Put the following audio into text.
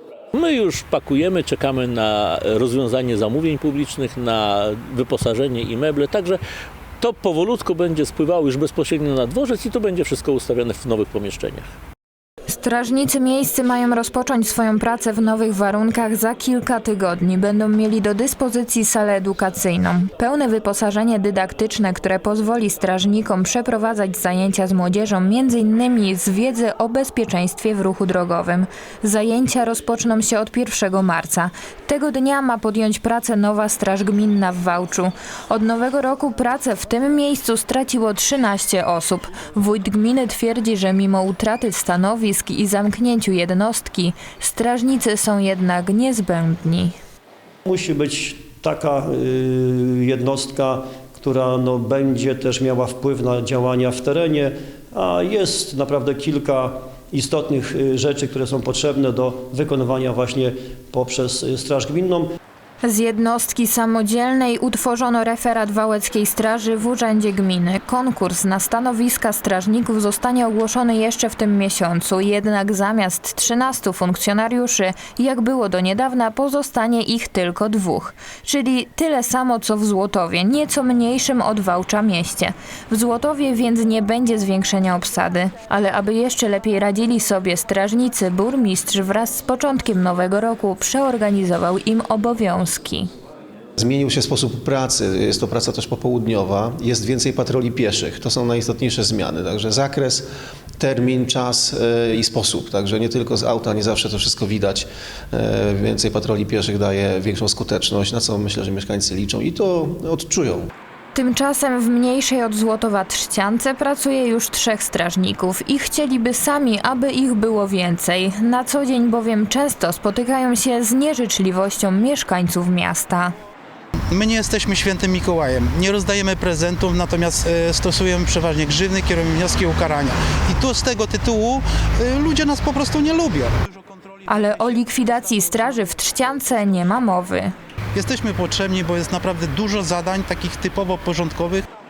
My już pakujemy, czekamy na rozwiązanie zamówień publicznych, na wyposażenie i meble, także to powolutku będzie spływało już bezpośrednio na dworzec i to będzie wszystko ustawione w nowych pomieszczeniach. Strażnicy miejscy mają rozpocząć swoją pracę w nowych warunkach za kilka tygodni. Będą mieli do dyspozycji salę edukacyjną, pełne wyposażenie dydaktyczne, które pozwoli strażnikom przeprowadzać zajęcia z młodzieżą, m.in. z wiedzy o bezpieczeństwie w ruchu drogowym. Zajęcia rozpoczną się od 1 marca. Tego dnia ma podjąć pracę nowa Straż Gminna w Wałczu. Od nowego roku pracę w tym miejscu straciło 13 osób. Wójt gminy twierdzi, że mimo utraty stanowisk i zamknięciu jednostki, strażnicy są jednak niezbędni. Musi być taka y, jednostka, która no, będzie też miała wpływ na działania w terenie, a jest naprawdę kilka istotnych y, rzeczy, które są potrzebne do wykonywania właśnie poprzez y, Straż Gminną. Z jednostki samodzielnej utworzono referat Wałeckiej Straży w Urzędzie Gminy. Konkurs na stanowiska strażników zostanie ogłoszony jeszcze w tym miesiącu, jednak zamiast 13 funkcjonariuszy, jak było do niedawna, pozostanie ich tylko dwóch. Czyli tyle samo co w Złotowie, nieco mniejszym od Wałcza mieście. W Złotowie więc nie będzie zwiększenia obsady. Ale aby jeszcze lepiej radzili sobie strażnicy, burmistrz wraz z początkiem nowego roku przeorganizował im obowiązki. Zmienił się sposób pracy, jest to praca też popołudniowa, jest więcej patroli pieszych. To są najistotniejsze zmiany. Także zakres, termin, czas e, i sposób. Także nie tylko z auta, nie zawsze to wszystko widać. E, Więcej patroli pieszych daje większą skuteczność, na co myślę, że mieszkańcy liczą i to odczują. Tymczasem w mniejszej od Złotowa Trzciance pracuje już trzech strażników i chcieliby sami, aby ich było więcej. Na co dzień bowiem często spotykają się z nieżyczliwością mieszkańców miasta. My nie jesteśmy świętym Mikołajem, nie rozdajemy prezentów, natomiast e, stosujemy przeważnie grzywny, kierujemy wnioski ukarania. I tu z tego tytułu e, ludzie nas po prostu nie lubią. Ale o likwidacji straży w Trzciance nie ma mowy. Jesteśmy potrzebni, bo jest naprawdę dużo zadań takich typowo porządkowych.